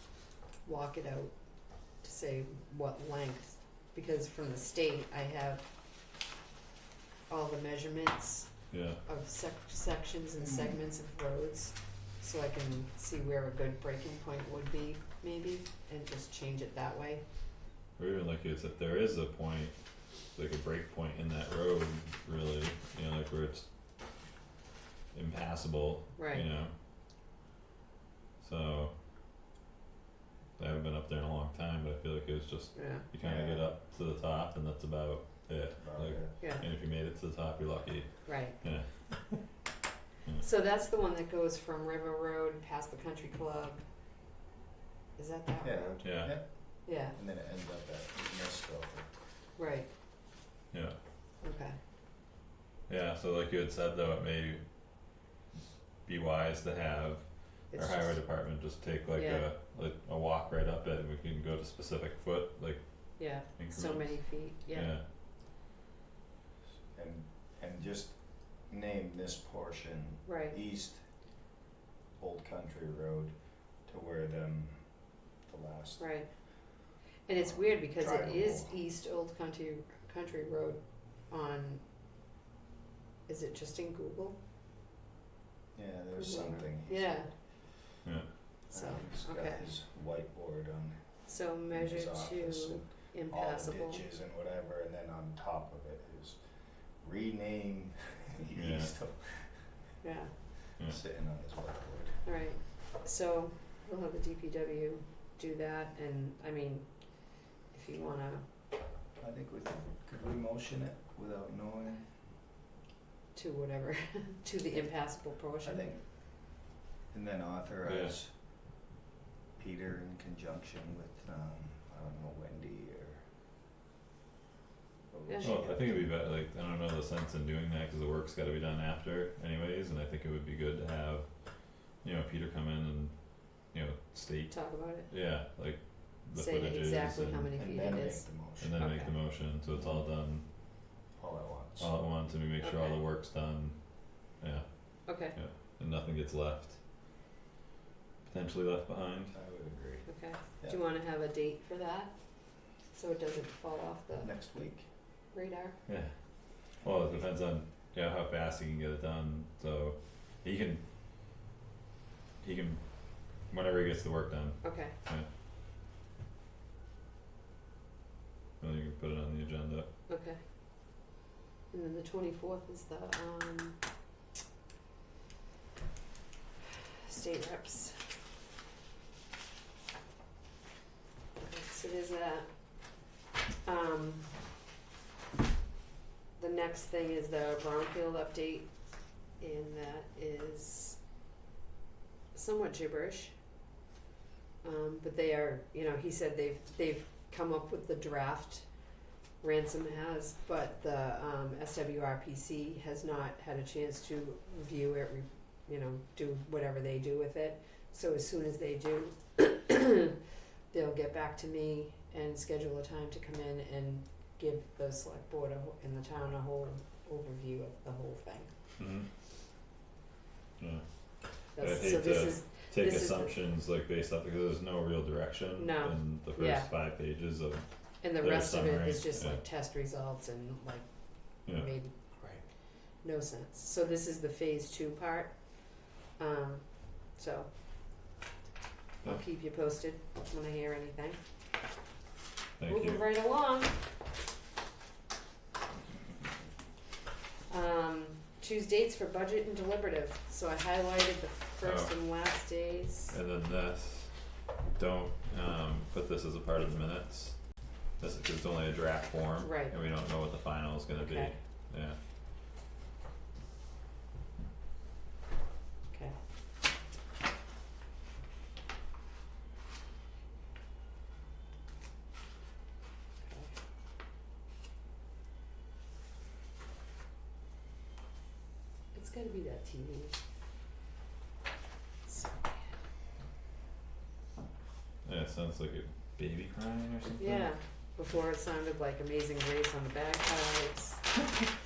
walk it out to say what length, because from the state, I have all the measurements yeah, of sec- sections and Mhm. segments of roads, so I can see where a good breaking point would be, maybe, and just change it that way. or even like is if there is a point, like a break point in that road, really, you know, like where it's impassable, you Right, know? So, I haven't been up there in a long time, but I feel like it was just, yeah, you kinda get Yeah. up to the top and that's about it, about like, it. yeah, and if you made it to the top, you're lucky, right. yeah, So that's the one that goes from River Road past the country club. Is that that Yeah. road? yeah, Yeah, And then it ends up at Nesco. right, yeah. okay, Yeah, so like you had said though, it may be wise to have it's our highway just, department just take like Yeah. a like a walk right up it and we can go to specific foot like yeah, increments. so many feet, yeah, Yeah, And, and just name this portion right, east Old Country Road to where them, the last, right. And it's weird because it is Drivable. East Old Country, Country Road on, is it just in Google? yeah, there's Google. something. he's- Yeah, yeah. so, uh, He's got okay, his whiteboard on so in his measure office to and all the impassable, ditches and whatever, and then on top of it is rename Yeah. east of, yeah, Yeah. sitting on his whiteboard. alright. So we'll have the DPW do that and, I mean, if you wanna I think we could, could we motion it without knowing? to whatever, to the impassable I portion. think. And then authorize Peter in conjunction with, um, I don't know, Wendy or. or we Yeah. should Well, Oh, I get- think it'd be better. Like I don't know the sense in doing that because the work's got to be done after anyways, and I think it would be good to have, you know, Peter come in and, you know, state Talk about it, yeah like the say footages exactly how and- many And feet then it make is, the and motion then make Okay. the motion so it's all done all at once. all at once and we make sure all Okay. the work's done. Yeah. okay, and nothing gets left potentially left behind. I would agree. okay, Yeah. do you wanna have a date for that? So it doesn't fall off the Next week. radar, Yeah. Well, it depends on yeah how fast he can get it done. So he can he can whenever he gets the work done, okay, then you can put it on the agenda. okay. And then the twenty-fourth is the, um, state reps. Okay, so there's that. Um, the next thing is the brownfield update, and that is somewhat gibberish. Um, but they are, you know, he said they've they've come up with the draft. Ransom has, but the um, SWRPC has not had a chance to review it, re- you know, do whatever they do with it. So as soon as they do, they'll get back to me and schedule a time to come in and give the select board a, wh- and the town a whole overview of the whole thing. Mm-hmm. Yeah. That's, hate so this to- is Take This is the- assumptions like based off because there's no real direction No. in the first Yeah. five pages of and the their rest of it summary, is just yeah. like test results and like yeah. made Right. no sense. So this is the phase two part. Um, so I'll Yeah. keep you posted when I hear anything. Thank Moving you. right along. Um, choose dates for budget and deliberative. So I highlighted the first Oh. and last days. And then this, don't um put this as a part of the minutes. This is 'cause it's only a draft form. Right. And we don't know what the final is gonna be. Okay. Yeah. Okay. It's gotta be that TV. So bad. Yeah, it sounds like a baby crying or something. Yeah, before it sounded like Amazing Grace on the bagpipes.